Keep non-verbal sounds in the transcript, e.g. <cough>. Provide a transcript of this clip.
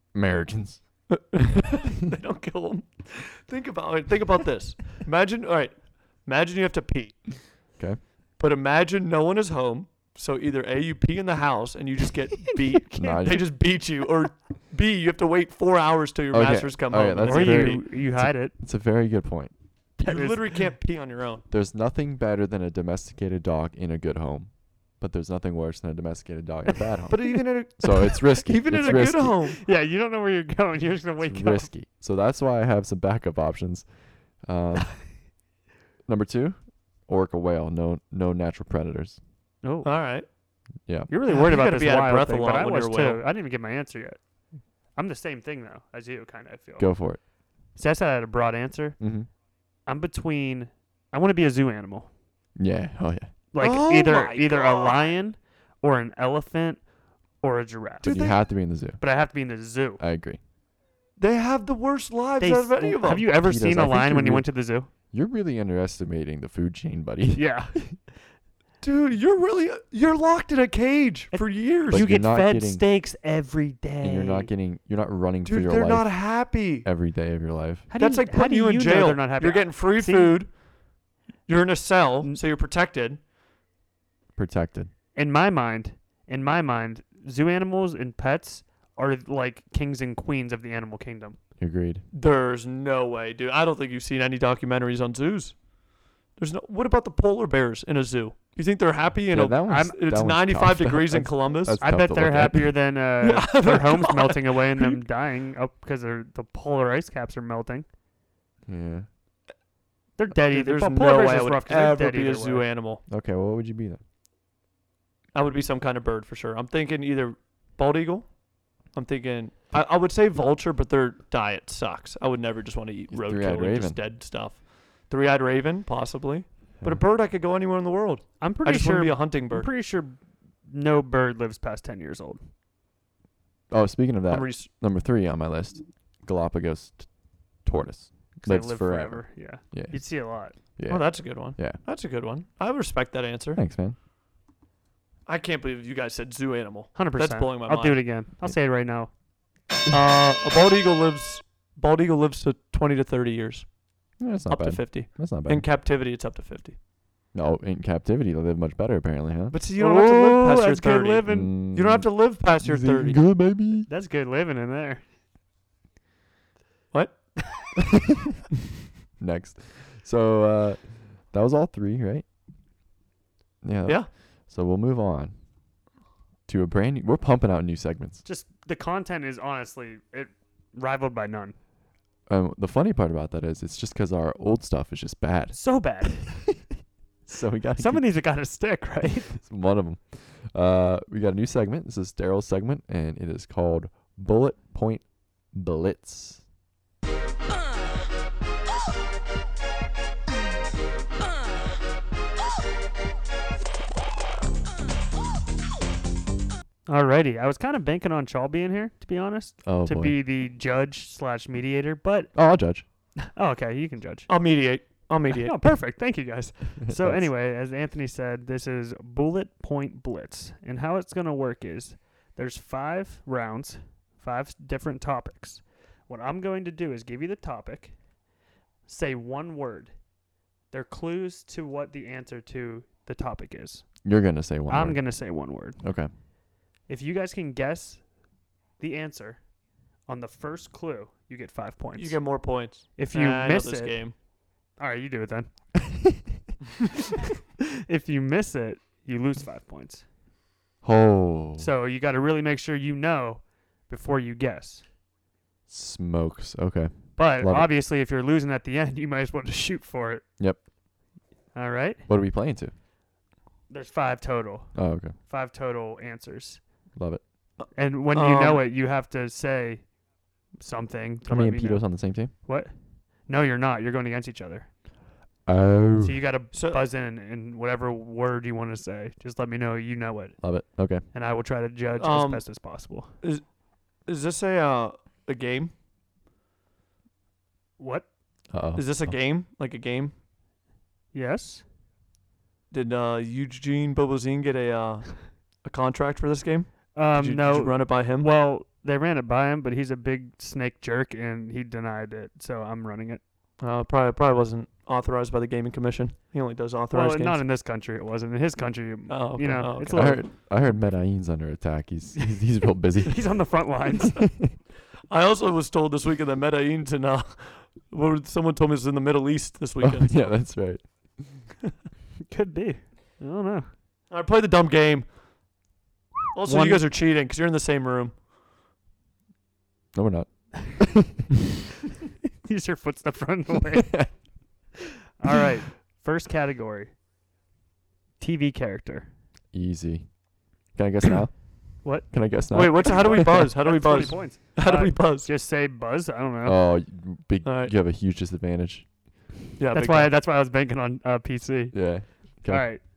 Americans. They don't kill them. Think about it. Think about this. Imagine. All right. Imagine you have to pee. 'Kay. But imagine no one is home. So either a you pee in the house and you <laughs> just get beat <laughs> Nah, They just beat you, or B, you have to wait four hours till your Okay, masters come okay, home. that's or or very- you, you <laughs> you hide it. it's a very good point. you literally can't pee on your own. There's nothing better than a domesticated dog in a good home. but there's nothing worse than a domesticated dog at a bad home. But even at a, so it's risky. <laughs> even it's at a risky. good home, Yeah, you don't know where you're going. You're just gonna It's wake up. risky. So that's why I have some backup options. <laughs> Um, number two, orca whale. No, no natural predators. Oh, all right. Yeah, you're really Yeah, worried you about gotta this be out of wild breath a thing, lot but I when was you're too. well. I didn't even get my answer yet. I'm the same thing though as you, kind of. I feel. go for it. See, I said I had a broad answer. hmm I'm between. I want to be a zoo animal, Yeah. Oh yeah. like Oh either my either a God. lion, or an elephant, or a giraffe. But Do you they- have to be in the zoo. But I have to be in the zoo. I agree. They have the worst lives They out of any sl- of them. have you ever He does. seen I a think lion you're when you real- went to the zoo? You're really underestimating the food chain, buddy. <laughs> Yeah, Dude, you're really you're locked in a cage for years. But you you're get not fed getting- steaks every day. And you're not getting. You're not running for Dude, your they're life not happy. every day of your life. How do That's you, like how putting do you, in know jail. They're not happy. You're getting free See? food. You're in a cell, so you're protected. Protected. in my mind, in my mind, zoo animals and pets are like kings and queens of the animal kingdom. Agreed. There's no way, dude. I don't think you've seen any documentaries on zoos. There's no. What about the polar bears in a zoo? You think they're happy in yeah, a? that one's, I'm- that it's one's 95 tough. degrees in That's- Columbus. <laughs> that's I tough bet to they're look at. happier <laughs> than uh, Yeah, their they're homes not. melting away and them dying up because the polar ice caps are melting. Yeah. They're dead. e, Dude, either. there's but polar no bears way I is would rough 'cause they're ever dead be a either zoo way. animal. Okay. Well, what would you be then? I would be some kind of bird for sure. I'm thinking either bald eagle. I'm thinking I, I would say vulture, but their diet sucks. I would never just want to eat Three-eyed roadkill and raven. just dead stuff. Three-eyed raven, possibly. But a Yeah. bird, I could go anywhere in the world. I'm I pretty just want to be sure. a hunting I'm bird. pretty sure no bird lives past ten years old. Oh, speaking of that, I'm res- number three on my list, Galapagos t- tortoise. 'cause they Lives live forever. Yeah, Yeah. you'd see a lot. Yeah. Oh, that's a good one. Yeah. that's a good one. I respect that answer. Thanks, man. I can't believe you guys said <laughs> zoo animal. Hundred percent. blowing my I'll do mind. it again. I'll Yeah. say it right now. Uh, a bald eagle lives. Bald eagle lives to 20 to 30 years, Yeah, that's not up bad. to 50. That's not bad. In captivity, it's up to 50. no, in captivity they live much better apparently, huh? But see, you don't have to Ooh, live past your Oh, that's good 30. Mm. living. You don't have to live past your 30. Good baby. That's good living in there. Next, so uh, that was all three, right? Yeah. that- Yeah. So we'll move on to a brand new. We're pumping out new segments. Just the content is honestly it rivaled by none. Um, the funny part about that is it's just because our old stuff is just bad. <laughs> So <laughs> bad. So we got Some of these have got to stick, right? one of them. Uh, we got a new segment. This is Daryl's segment, and it is called Bullet Point Blitz. Alrighty, I was kind of banking on Chaw being here, to be honest, Oh to boy. be the judge slash mediator. But oh, I'll judge. oh, okay, you can judge. I'll mediate. I'll mediate. <laughs> Oh, perfect. Thank you guys. <laughs> <laughs> So That's- anyway, as Anthony said, this is bullet point blitz, and how it's gonna work is there's five rounds, five different topics. What I'm going to do is give you the topic, say one word. They're clues to what the answer to the topic is. you're gonna say one. I'm word. gonna say one word. Okay. If you guys can guess the answer on the first clue, you get five points. You get more points. if you Nah, I know miss this it, game. all right, you do it <laughs> then. if you miss it, you lose five points. Oh. So you got to really make sure you know before you guess. smokes. Okay. But Love it. obviously, if you're losing at the end, <laughs> you might as well just shoot for it. Yep. All right. What are we playing to? There's five total. Oh, okay. Five total answers. Love it. And when you know Um, it, you have to say something. to Are me let and me know. Pito's on the same team? What? No, you're not. You're going against each other. Oh. So you got to So- buzz in and whatever word you want to say. Just let me know you know it, Love it. Okay. and I will try to judge as Um, best as possible. Is this a uh, a game? What? Uh oh. Is this a game? Like a game? Yes. Did uh, Eugene Bobozin get a uh, a contract for this game? Did Um, you, no. did you run it by him? Well, they ran it by him, but he's a big snake jerk, and he denied it. So I'm running it. Uh, probably probably wasn't authorized by the gaming commission. He only does authorized well, games. not in this country. It wasn't in his country. m- oh, okay. you know, oh, it's okay. I a- heard. I heard Medain's under attack. He's he's, he's real busy. <laughs> <laughs> He's on the front <laughs> lines. I also was told this weekend that Medellin's in uh, <laughs> what was- someone told me it <laughs> was in the Middle East this oh, weekend. yeah, that's right. Could be. I don't know. <laughs> I play the dumb game. Also, One- you guys are cheating because you're in the same room. No, we're not. Use your footsteps running <laughs> away. All right. First category. TV character. Easy. Can I guess now? <coughs> What? Can I guess now? Wait, what's how <laughs> <laughs> do we buzz? How do we That's 20 buzz? Points. How do Uh, we buzz? Just say buzz. I don't know. Oh, you- big, All right. you have a huge disadvantage. Yeah, that's big why. time. that's why I was banking on uh, PC. Yeah. Okay. All right.